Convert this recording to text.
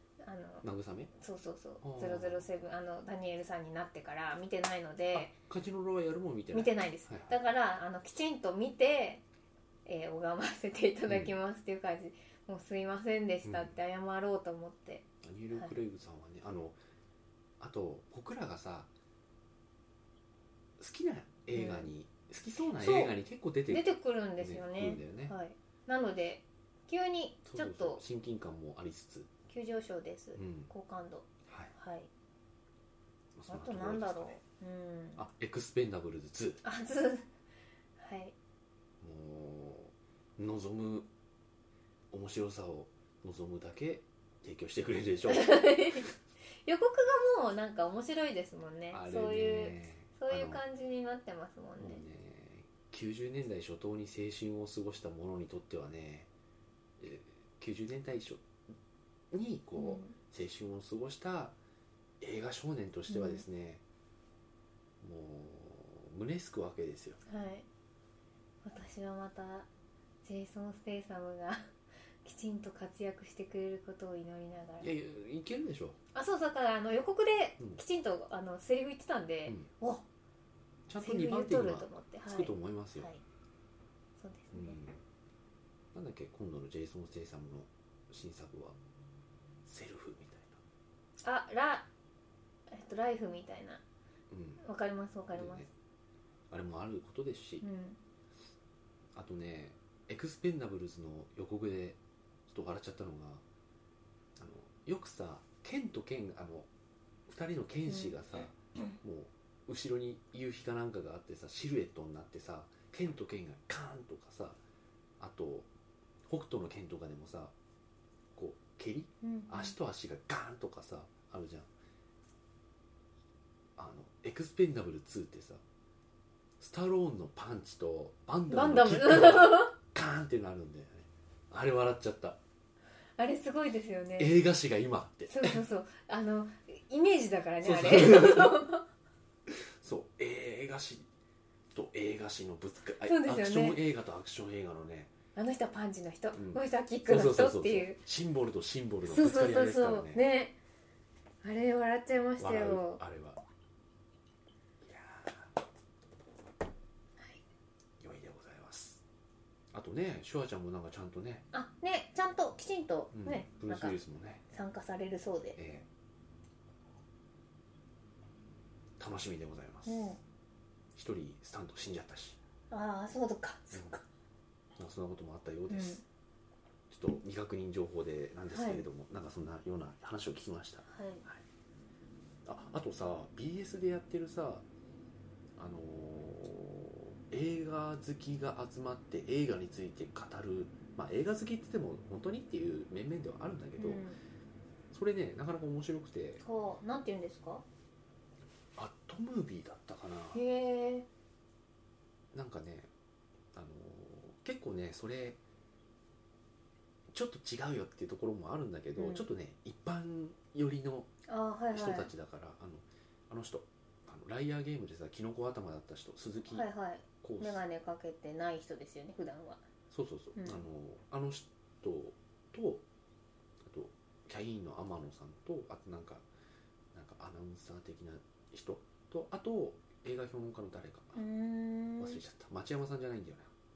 あの慰めそうそうそうあー007あのダニエルさんになってから見てないのでカジノロワイヤルも見てない見てないですはいはいだからあのきちんと見て、えー拝ませていただきますっていう感じ、もうすいませんでしたって謝ろうと思って、ダニエル・クレイグさんはね、あのあと僕らがさ好きな映画に、好きそうな映画に結構出て出てくるんですよくるねんだよね、はい、なので急にちそょっうそうと親近感もありつつ、急上昇です、うん好感度はい、はいそあなところなんだろう、ですうんかねあエクスペンダブルズあずはい2もう望む面白さを望むだけ提供してくれるで しょう予告がもうなんか面白いですもんねあれねそういうそういうあの感じになってますもんもうねね90年代初頭に青春を過ごした者にとってはねえー90年代初にこう、青春を過ごした映画少年としてはですね、もう胸すくわけですようんはい私はまたジェイソン・ステイサムが きちんと活躍してくれることを祈りながいやらいやいけるでしょあそうだからあの予告でうんきちんとあのセリフ言ってたんで、おちゃんとセリ2フ言番う手とにるはと思ってはいつくと思いますよ、はいそうですうんね、なんだっけ今度のジェイソン・ステイサムの新作はセルフみたいあラえっとライフみたいななうんわかりますわかります、でねあれもあることですし、うんあとねエクスペンダブルズの予告でちょっと笑っちゃったのがあのよくさ剣と剣あの2人の剣士がさ、もう後ろに夕日かなんかがあってさシルエットになってさ剣と剣がカーンとかさあと北斗の剣とかでもさこう蹴りうん足と足がガーンとかさあるじゃんあのエクスペンダブル2ってさスタローンのパンチとバンバダムンダのムキックがガーンってなるんだよねあれ笑っちゃったあれすごいですよね映画史が今ってそうそうそうあのイメージだからねそうあそうれ そう映画史と映画史のぶつかり、そうですアよねクション映画とアクション映画のねあの人はパンチの人、んこの人はキッそクうそうその人うそっうていうシンボルとシンボルのそぶうつかそうり合そいうですからそうねねあれ笑っちゃいました笑うよあれはいやあとねシュワちゃんもなんかちゃんとね、あねちゃんときちんとうんね、ブルーなんス・かウィリスもね、参加されるそうで、ええ楽しみでございますうん、一、人スタント死んじゃったしああそうかそうか、まあそんなこともあったよううんです、ちょっと未確認情報でなんですけれども、なんかそんなような話を聞きましたはいああとさ BS でやってるさあのー映画好きが集まって映画について語るまあ映画好きって言っても本当にっていう面々ではあるんだけど、うんそれねなかなか面白くてこうなんて言うんですかアットムービーだったかなへえなんかね、あのー結構ねそれちょっと違うよっていうところもあるんだけど、うんちょっとね一般寄りのああはいはい人たちだから、あのあの人あのライアーゲームでさキノコ頭だった人鈴木はいはいコース、眼鏡かけてない人ですよね普段はそうそうそう、うんあのあの人とあとキャインの天野さんとあとなんかなんかアナウンサー的な人とあと映画評論家の誰か、うーん忘れちゃった町山さんじゃないんだよね